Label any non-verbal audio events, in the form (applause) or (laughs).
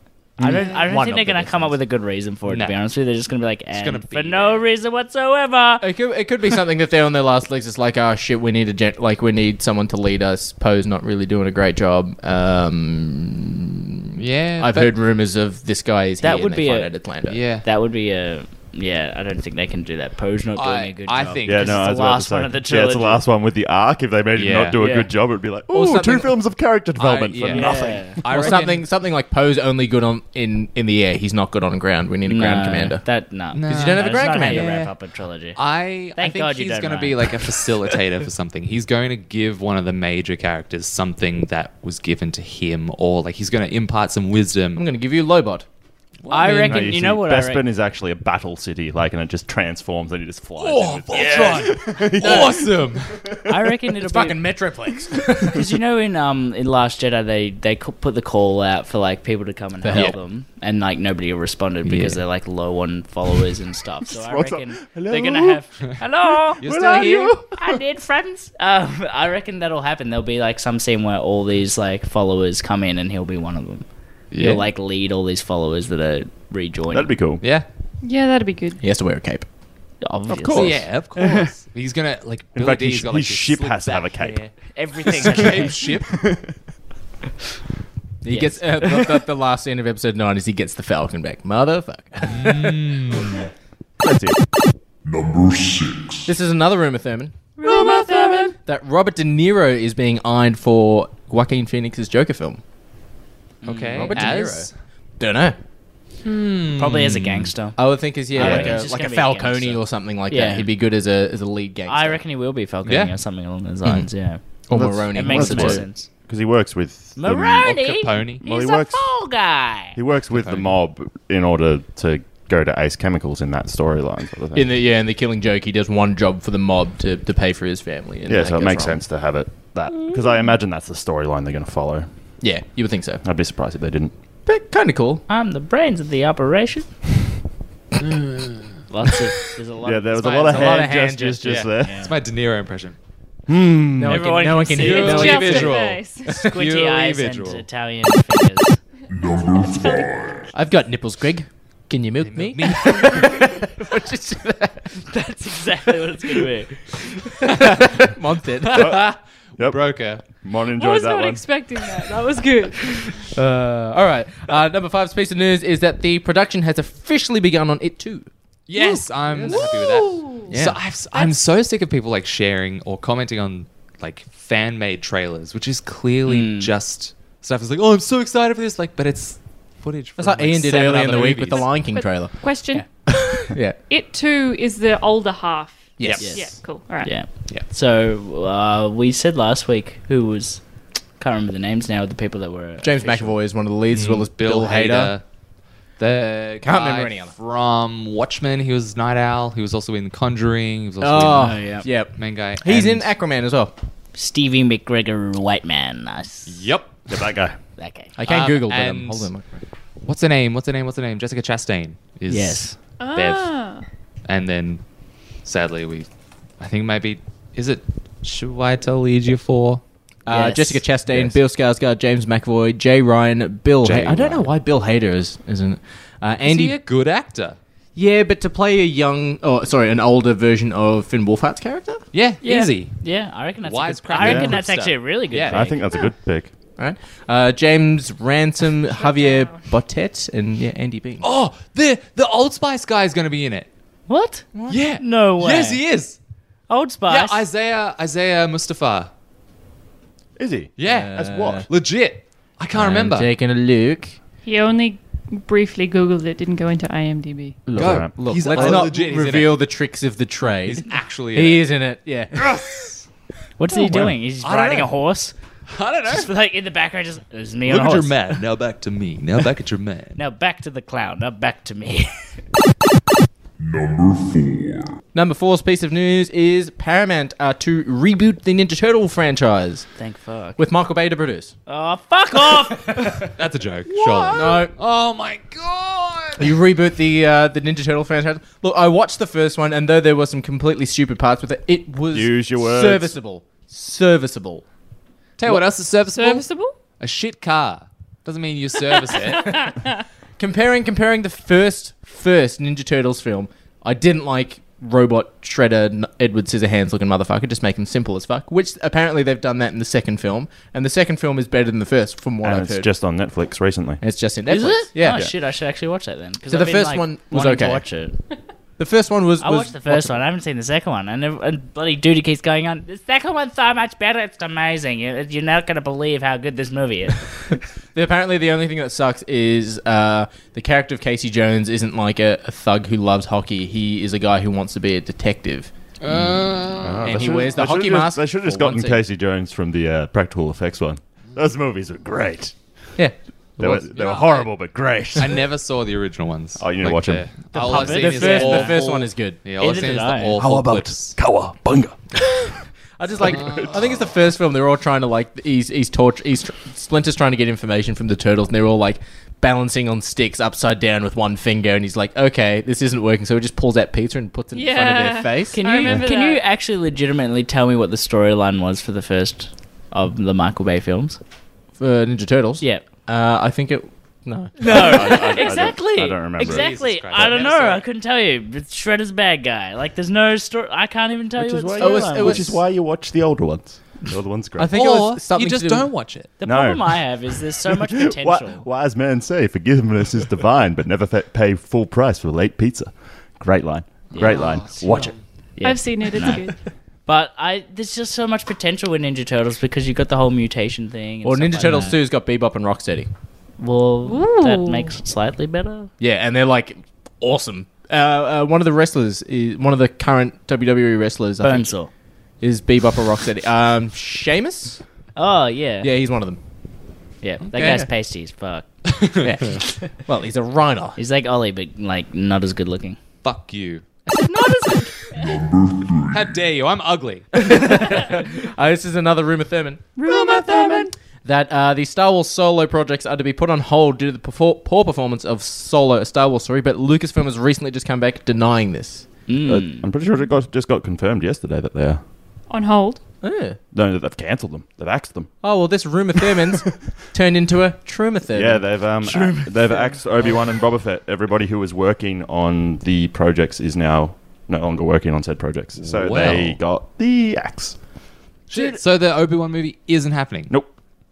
Mm. I don't, I don't One think of they're the gonna best come up with a good reason for it. No. To be honest with you, they're just gonna be like, and gonna be for no reason whatsoever. It could, it could be something that they're on their last legs. It's like, oh shit, we need a gen- like we need someone to lead us. Poe's not really doing a great job. Um, Yeah, I've but- heard rumors of this guy is That here would and they be find a- out it's Lando. Yeah, That would be a yeah. I don't think they can do that. Poe's not doing I- a good I job. (laughs) think- Yeah, Because no, it's I the was about to last say, one of the Yeah, it's trilogy. the last one with the arc. If they made it Yeah. not do a Yeah. good job, it'd be like, ooh, two something- films of character development for yeah. nothing. Yeah. I or reckon- something something like Poe's only good on in in the air. He's not good on ground. We need a ground No, commander. That no, No. because you don't have a ground How commander. you wrap up a trilogy. I, I Thank think God you he's don't going to mind. be like (laughs) a facilitator for something. He's going to give one of the major characters something that was given to him, or like he's going to impart some wisdom. I'm going to give you Lobot. I mean, reckon. No, you see, know what I Bespin reckon? is actually a battle city, like, and it just transforms and it just flies. Oh, in with- (laughs) Voltron! Oh, (laughs) awesome! I reckon it'll be Metroplex. (laughs) because you know in um in Last Jedi they they co- put the call out for like people to come and help help. them, and like nobody responded because Yeah. they're like low on followers and stuff. So I What's up? reckon Hello? they're gonna have (laughs) hello. You're still are here? you? I did friends. Um, I reckon that'll happen. There'll be like some scene where all these like followers come in, and he'll be one of them. Yeah. He'll like lead all these followers that are (laughs) rejoining. That'd be cool. yeah. Yeah, that'd be good. he has to wear a cape. obviously. So, yeah, (laughs) of course. he's going to, like, In Billy fact, D's his, got, like, his this ship slick has to have a back cape. Yeah. Everything. (laughs) has- ship. He gets uh, the, the, the last scene of episode nine is he gets the Falcon back. Motherfucker. (laughs) That's it. Number six. this is another rumor, Thurman. Rumor Thurman. that Robert De Niro is being eyed for Joaquin Phoenix's Joker film. Okay. Robert De as- Don't know. Probably as a gangster. I would think is yeah, I like reckon a, he's just like a gonna be a Falcone gangster. or something like Yeah. that. He'd be good as a as a lead gangster. I reckon he will be Falcone Yeah. or something along those Mm-hmm. lines. Yeah, or Well, that's- Maroney. it makes that's more what- sense. Because he works with. the- Maroney. Capone. He's Well, he a works- fall guy. He works with the mob in order to go to Ace Chemicals in that storyline. Sort of thing. in the yeah, in the Killing Joke, he does one job for the mob to, to pay for his family. And yeah, that so it goes makes wrong. sense to have it that because I imagine that's the storyline they're going to follow. Yeah, you would think so. I'd be surprised if they didn't. But kind of cool. I'm the brains of the (laughs) operation. Lots of there's a lot. Yeah, of, (laughs) there was a fine. lot of It's a lot hand of hand gestures just gestures, there. Hmm. It's my De Niro impression. No one can- Everyone no one can can see hear it. it. It's just a Purely (laughs) visual. face. squinty Purely eyes visual. and Italian (laughs) fingers. Number five. I've got nipples, Greg. Can you milk me? (laughs) What'd you say that? That's exactly what it's gonna be. (laughs) Mobbed it. Yep. Broker. Mon I enjoyed was that not one. expecting that. That was good. Uh, all right. Uh, number five's piece of news is that the production has officially begun on it too. Yes, I'm happy with that. Yeah. So I've, I'm so sick of people like sharing or commenting on like fan made trailers, which is clearly Hmm. just stuff. It's like, oh, I'm so excited for this, like, but it's footage. From, That's like Ian did seven earlier in the other week with the movies. Lion King But- (laughs) trailer. Question. Yeah. It too is the older half. Yes. Yes. Yeah, cool. All right. Yeah. Yeah. So uh, we said last week who was can't remember the names now of the people that were James official. McAvoy is one of the leads, as well as Mm. Bill, Hader. The Can't guy remember any other. from Watchmen. He was Night Owl. He was also in The Conjuring. He was also Oh, Oh, yeah. yeah. Yep. in Main Guy. He's in and- Aquaman as well. Stevie McGregor White Man. Nice. Yep. Yeah, that guy. Okay. I can't Um, Google, but um, and- hold on. What's her name? What's her name? What's her name? Jessica Chastain is Yes. Ah. and then sadly we I think maybe is it Shwaita Legia for Uh, Yes. Jessica Chastain, Yes. Bill Skarsgård, James McAvoy, Jay Ryan, Bill. Jay Ha- I don't know Ryan. why Bill Hader is isn't. Uh, Andy. good actor. Yeah, but to play a young, oh, sorry, an older version of Finn Wolfhard's character. Yeah, Yeah. easy. Yeah, I reckon that's. A good, Wisecrack. I reckon Yeah. that's actually a really good. Yeah. I think that's a good pick. All right, uh, James Ransom, Javier Botet, and yeah, Andy Bean. Oh, the the Old Spice guy is going to be in it. What? Yeah. No way. Yes, he is. Old Yeah, Spice. Isaiah Isaiah Mustafa. Is he? Yeah, Uh, That's what. legit. I can't remember. Taking a look. He only briefly Googled it, didn't go into IMDb. Look, Go. Alright. look, He's let's all not legit, he's in reveal the tricks of the He's trade. actually. in He it. is in it. (laughs) Yeah. What's he doing? He's just I don't riding know. a horse. I don't know. Just like in the background, just it's me Look on a at your horse. man. Now back to me. Now back at your man. Now back to the clown. Now back to me. (laughs) Number four. Number four's piece of news is Paramount are to reboot the Ninja Turtle franchise Thank fuck. with Michael Bay to produce. Oh fuck off! That's a joke. Surely. No, Oh my god. You reboot the uh, the Ninja Turtle franchise. Look, I watched the first one, and though there were some completely stupid parts with it, it was Use your words. serviceable. Serviceable. Tell you what else is serviceable. Serviceable? A shit car. Doesn't mean you service it. Comparing comparing the first first Ninja Turtles film, I didn't like robot shredder N- Edward Scissorhands looking motherfucker. Just make him simple as fuck. Which apparently they've done that in the second film, and the second film is better than the first, from what And I've it's heard. just on Netflix recently. And it's just in Netflix. Yeah. Oh shit! I should actually watch that then. 'cause So the I've been, first like, one was wanting to okay. (laughs) Watch it. The first one was. I was watched the first one. I haven't seen the second one. And, ev- and bloody duty keeps going on. The second one's so much better. It's amazing. You- You're not going to believe how good this movie is. The- Apparently, the only thing that sucks is uh, the character of Casey Jones isn't like a, a thug who loves hockey. He is a guy who wants to be a detective. Mm. and he wears the They should've hockey just- mask. They should have just for one gotten scene. Casey Jones from the uh, practical effects one. Those movies were great. Yeah. They were, they were horrible, but great. (laughs) I never saw the original ones. Oh, you need to watch 'em. the- All I've puppet? seen The is first, awful, the first one is good. Yeah, all I've Neither seen is did the I. awful How about clips. Cowabunga? I just like. I think it's the first film. They're all trying to like. He's he's torch. He's tr- Splinter's trying to get information from the turtles, and they're all like balancing on sticks upside down with one finger. And he's like, "Okay, this isn't working." So he just pulls out pizza and puts it in front of Yeah. their face. I remember can you that. actually legitimately tell me what the storyline was for the first of the Michael Bay films? For Ninja Turtles. Yeah. Uh, I think it. No. Exactly. I don't remember. Exactly. Jesus Christ. I don't Never saw know. it. I couldn't tell you. It's Shredder's bad guy. Like, there's no story. I can't even tell Which you is, what why the you, was- storyline Oh, it was. which is why you watch the older ones. The older ones are great. I think it Or was something you just to do don't with- watch it. The No. problem I have is there's so much potential. Why, wise men say forgiveness is divine, but never fa- pay full price for late pizza. Great line. Great line. Oh, Watch it. Yeah. I've seen it, it's good. (laughs) But I there's just so much potential in Ninja Turtles because you've got the whole mutation thing. and Or stuff Ninja like Turtles that. 2's got Bebop and Rocksteady. Well, that Ooh. makes it slightly better. Yeah, and they're like awesome. Uh, uh, one of the wrestlers is one of the current WWE wrestlers. I think, Bonesaw. is Bebop or Rocksteady. Um, Sheamus. Oh yeah, yeah. Yeah, he's one of them. That guy's Yeah. pasty as fuck. Yeah. well, he's a rhino. He's like Ollie, but like not as good looking. Fuck you. Number three. How dare you? I'm ugly. (laughs) Uh, this is another rumor, Thurman. Rumor Thurman. That uh, the Star Wars solo projects are to be put on hold due to the perfor- poor performance of Solo, a Star Wars story. But Lucasfilm has recently just come back denying this. Hmm. Uh, I'm pretty sure it got, just got confirmed yesterday that they are. On hold. Yeah. No, that they've cancelled them. They've axed them. Oh well, this rumor Thurman's (laughs) turned into a Truma Thurman. Yeah, they've um, a- they've axed Obi Wan and Boba Fett. Everybody who was working on the projects is now no longer working on said projects. So Wow. they got the axe. Shit. So the Obi Wan movie isn't happening. Nope.